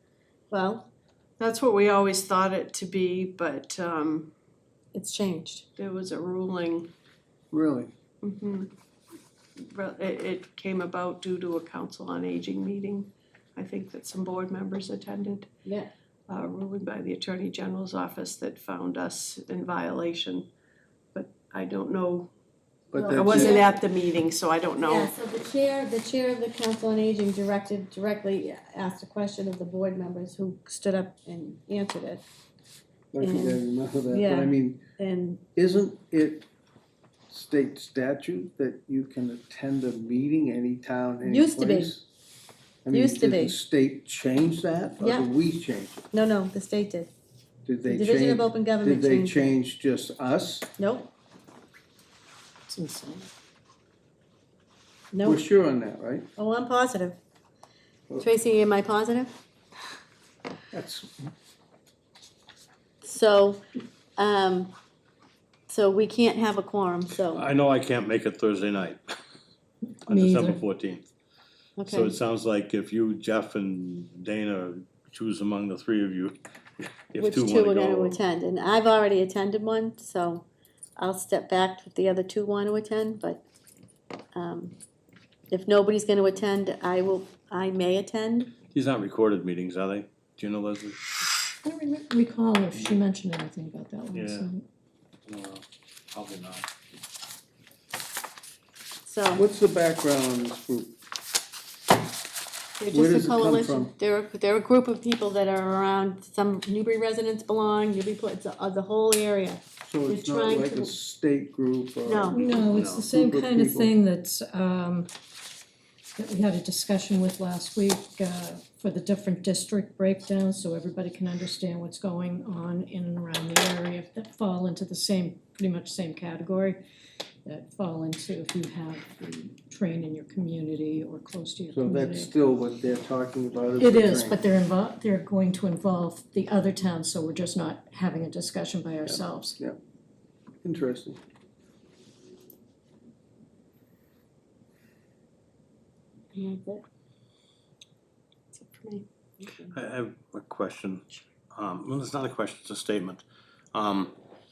Well, That's what we always thought it to be, but um, it's changed. there was a ruling. mm-hmm, Really? Re- It, it came about due to a council on aging meeting, I think that some board members attended. Yeah. Uh, ruling by the Attorney General's office that found us in violation, but I don't know. But I that's wasn't it, at the meeting, so I don't know. Yeah, so the chair, the chair of the council on aging directed, directly asked a question of the board members who stood up and answered it. I think I remember that, but Yeah. I mean, And isn't it state statute that you can attend a meeting any town, any place? Used to be. I mean, Used to did be. the state change that, or Yeah. did we change it? no, no, the state did. Did The they Division of change, Open did Government they changed. it. change just us? Nope, It's insane. We're nope. sure on that, right? Oh, I'm positive. Well- Tracy, am I positive? That's, So, um, so we can't have a quorum, so, I know I can't make it Thursday night. On Me December either. fourteenth. So okay. it sounds like if you, Jeff and Dana choose among the three of you, if Which two two are wanna gonna go. attend, and I've already attended one, so I'll step back if the other two want to attend, but, um, if nobody's gonna attend, I will, I may attend. These aren't recorded meetings, are they? Do you know Leslie? I don't remem- recall if she mentioned anything about that one, Yeah. so. No, Probably not. So, what's the background on this group? they're just where does a it come coalition, from? they're, they're a group of people that are around, some Newbury residents belong, Newbury, pla- it's, uh, the whole area. So They're it's not trying like to- a state group or? No. No, it's No. the same Group of kind of people. thing that's, um, that we had a discussion with last week, uh, for the different district breakdowns, so everybody can understand what's going on in and around the area that fall into the same, pretty much same category, that fall into if you have the train in your community or close to your So community. that's still what they're talking about? It the is, drain. but they're involved, they're going to involve the other towns, so we're just not having a discussion by ourselves. Interesting. And that's it. I I have a question. Um, well, it's not a question, it's a statement. Um,